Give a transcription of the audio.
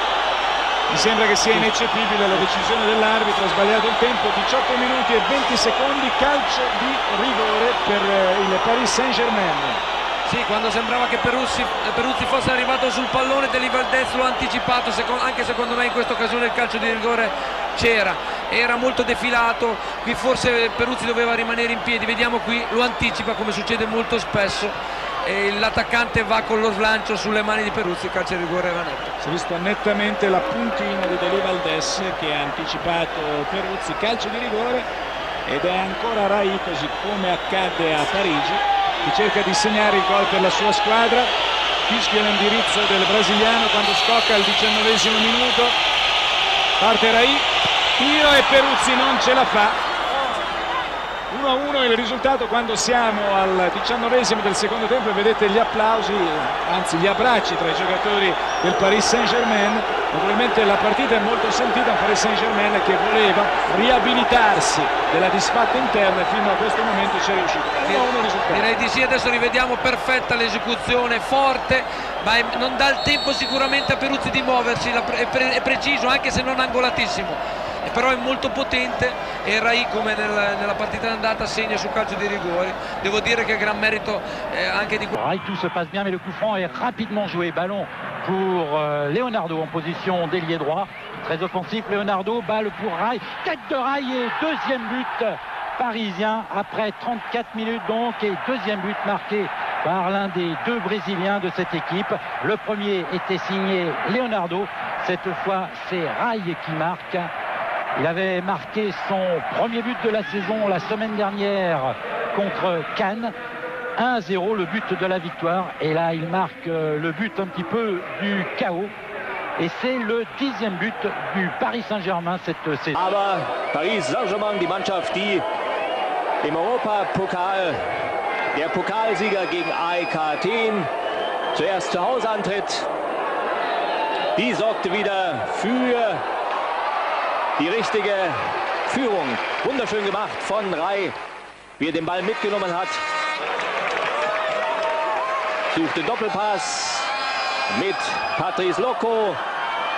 Mi sembra che sia ineccepibile la decisione dell'arbitro, ha sbagliato il tempo, 18 minuti e 20 secondi, calcio di rigore per eh, il Paris Saint-Germain. Sì, quando sembrava che Peruzzi, Peruzzi fosse arrivato sul pallone, Deli Valdez lo ha anticipato, anche secondo me in questa occasione il calcio di rigore c'era, era molto defilato, qui forse Peruzzi doveva rimanere in piedi, vediamo qui, lo anticipa come succede molto spesso l'attaccante va con lo slancio sulle mani di Peruzzi, il calcio di rigore era netto. Si è vista nettamente la puntina di Deli Valdes che ha anticipato Peruzzi, calcio di rigore ed è ancora Rai così come accadde a Parigi che cerca di segnare il gol per la sua squadra. Fischia l'indirizzo del brasiliano quando scocca al diciannovesimo minuto. Parte Rai tiro e Peruzzi non ce la fa 1-1 il risultato quando siamo al diciannovesimo del secondo tempo e vedete gli applausi, anzi gli abbracci tra i giocatori del Paris Saint-Germain. Naturalmente la partita è molto sentita, un Paris Saint-Germain che voleva riabilitarsi della disfatta interna e fino a questo momento ci è riuscito. 1-1 il risultato. Direi di sì, adesso rivediamo perfetta l'esecuzione, forte, ma non dà il tempo sicuramente a Peruzzi di muoversi, è preciso anche se non angolatissimo. Però è molto potente e Rai come nel, nella partita d'andata segna sul calcio di rigori. Devo dire che gran merito eh, anche di Rai, tout se passe bien, mais le coup franc est rapidement joué. Ballon pour euh, Leonardo en position d'ailier droit. Très offensif, Leonardo, balle pour Rai. Tête de Rai et deuxième but parisien après 34 minutes donc et deuxième but marqué par l'un des deux Brésiliens de cette équipe. Le premier était signé Leonardo. Cette fois, c'est Rai qui marque. Il avait marqué son premier but de la saison la semaine dernière contre Cannes. 1-0, le but de la victoire. Et là, il marque euh, le but un petit peu du chaos. Et c'est le dixième but du Paris Saint-Germain cette saison. Aber Paris Saint-Germain, die Mannschaft, die im Europapokal der Pokalsieger gegen AEK zuerst zu Hause antritt, die sorgte wieder für die richtige Führung. Wunderschön gemacht von Rai, wie er den Ball mitgenommen hat. Suchte Doppelpass mit Patrice Loco.